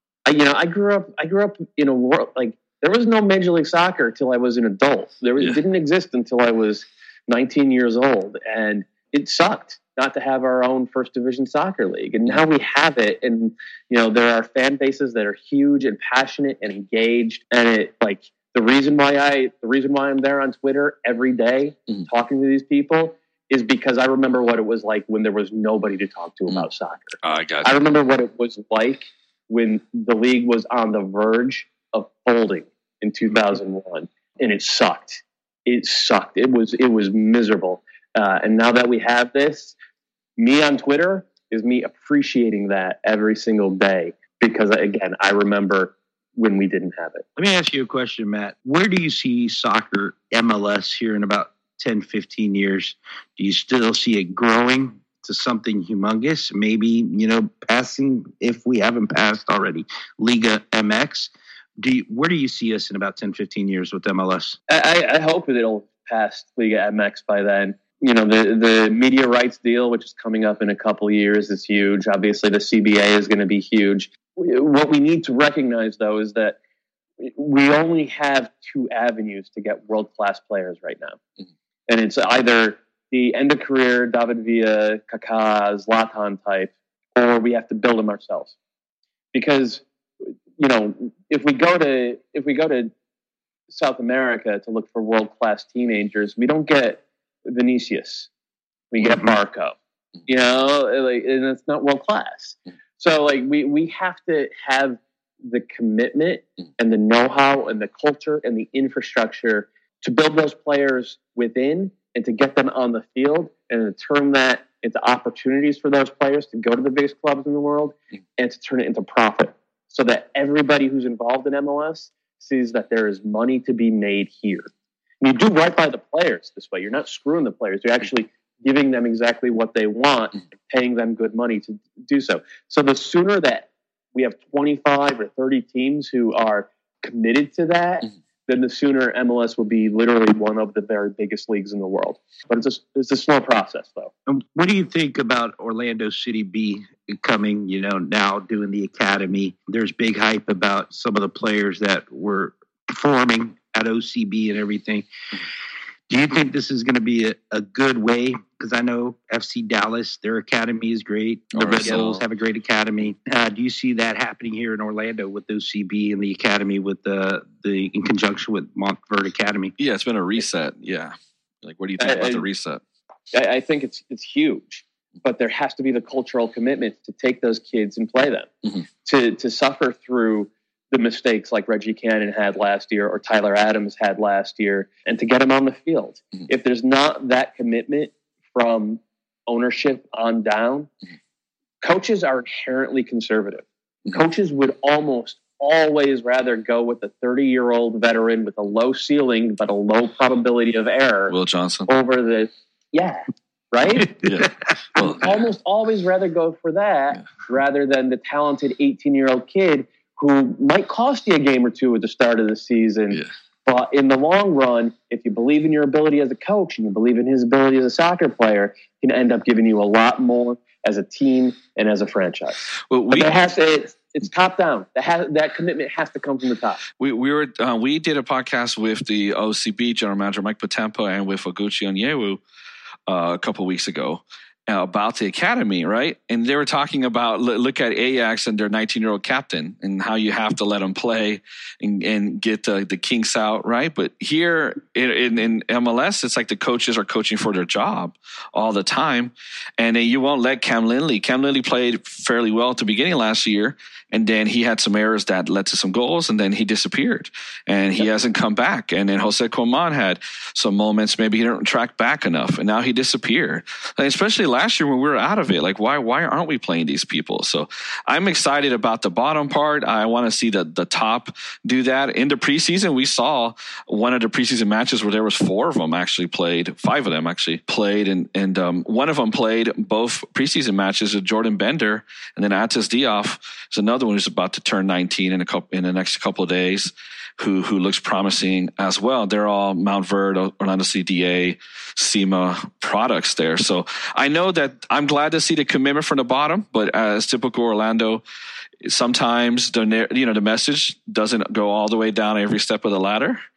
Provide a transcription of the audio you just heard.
I, you know I grew up I grew up in a world like there was no major league soccer until I was an adult there was, Yeah. it didn't exist until I was 19 years old and it sucked not to have our own first division soccer league and now we have it and you know there are fan bases that are huge and passionate and engaged and it like the reason why I the reason why I'm there on Twitter every day Mhm. talking to these people is because I remember what it was like when there was nobody to talk to Mhm. about soccer. Oh, I got I remember what it was like when the league was on the verge of folding in 2001 and it sucked. It sucked. It was it was miserable. Uh, and now that we have this, me on Twitter is me appreciating that every single day because, again, I remember when we didn't have it. Let me ask you a question, Matt. Where do you see soccer MLS here in about 10, 15 years? Do you still see it growing to something humongous? Maybe, you know, passing, if we haven't passed already, Liga MX. Do you, where do you see us in about 10, 15 years with MLS? I, I hope it'll pass Liga MX by then. You know, the, the media rights deal, which is coming up in a couple years, is huge. Obviously, the CBA is going to be huge. What we need to recognize, though, is that we only have two avenues to get world class players right now. Mm-hmm. And it's either the end of career David Villa, Kaká, Zlatan type, or we have to build them ourselves. Because, you know, if we go to if we go to South America to look for world class teenagers, we don't get Vinicius. We get mm-hmm. Marco. You know, like and it's not world class. Mm-hmm. So like we we have to have the commitment mm. and the know-how and the culture and the infrastructure to build those players within and to get them on the field and to turn that into opportunities for those players to go to the biggest clubs in the world and to turn it into profit so that everybody who's involved in MLS sees that there is money to be made here. You do right by the players this way. You're not screwing the players. You're actually giving them exactly what they want and paying them good money to do so. So the sooner that we have 25 or 30 teams who are committed to that, mm-hmm. then the sooner MLS will be literally one of the very biggest leagues in the world. But it's a, it's a slow process, though. And what do you think about Orlando City B coming, you know, now doing the academy? There's big hype about some of the players that were performing at OCB and everything. Mm-hmm do you think this is going to be a, a good way? Because I know FC Dallas, their academy is great. The Red Bulls have a great academy. Uh, do you see that happening here in Orlando with OCB and the academy with the the in conjunction with Montverde Academy? Yeah, it's been a reset. Yeah, like what do you think I, about I, the reset? I, I think it's it's huge but there has to be the cultural commitment to take those kids and play them mm-hmm. to to suffer through the mistakes like Reggie Cannon had last year or Tyler Adams had last year and to get him on the field. Mm-hmm. If there's not that commitment from ownership on down, mm-hmm. coaches are inherently conservative. Mm-hmm. Coaches would almost always rather go with a 30 year old veteran with a low ceiling but a low probability of error. Will Johnson. Over the, yeah, right? yeah. Well, almost always rather go for that yeah. rather than the talented 18 year old kid who might cost you a game or two at the start of the season. Yeah. But in the long run, if you believe in your ability as a coach and you believe in his ability as a soccer player, can end up giving you a lot more as a team and as a franchise. Well, we, but has to, it's, it's top down. That has, that commitment has to come from the top. We we were uh, we did a podcast with the OCB general manager Mike Potempo and with Oguchi Onyewu uh, a couple weeks ago, Uh, about the academy, right? And they were talking about look at Ajax and their 19 year old captain and how you have to let them play and, and get the, the kinks out, right? But here in, in, in, MLS, it's like the coaches are coaching for their job all the time, and you won't let Cam Lindley. Cam Lindley played fairly well at the beginning last year, and then he had some errors that led to some goals, and then he disappeared, and he yep. hasn't come back. And then Jose Colmán had some moments maybe he didn't track back enough, and now he disappeared. And especially last year when we were out of it, like why why aren't we playing these people? So I'm excited about the bottom part. I want to see the the top do that. In the preseason, we saw one of the preseason matches where there was four of them actually played, five of them actually played, and and um, one of them played both preseason matches with Jordan Bender, and then Atis Diop is another another one who's about to turn 19 in a couple in the next couple of days, who who looks promising as well. They're all Montverde, Orlando CDA, SEMA products there. So I know that I'm glad to see the commitment from the bottom, but as typical Orlando, sometimes the you know the message doesn't go all the way down every step of the ladder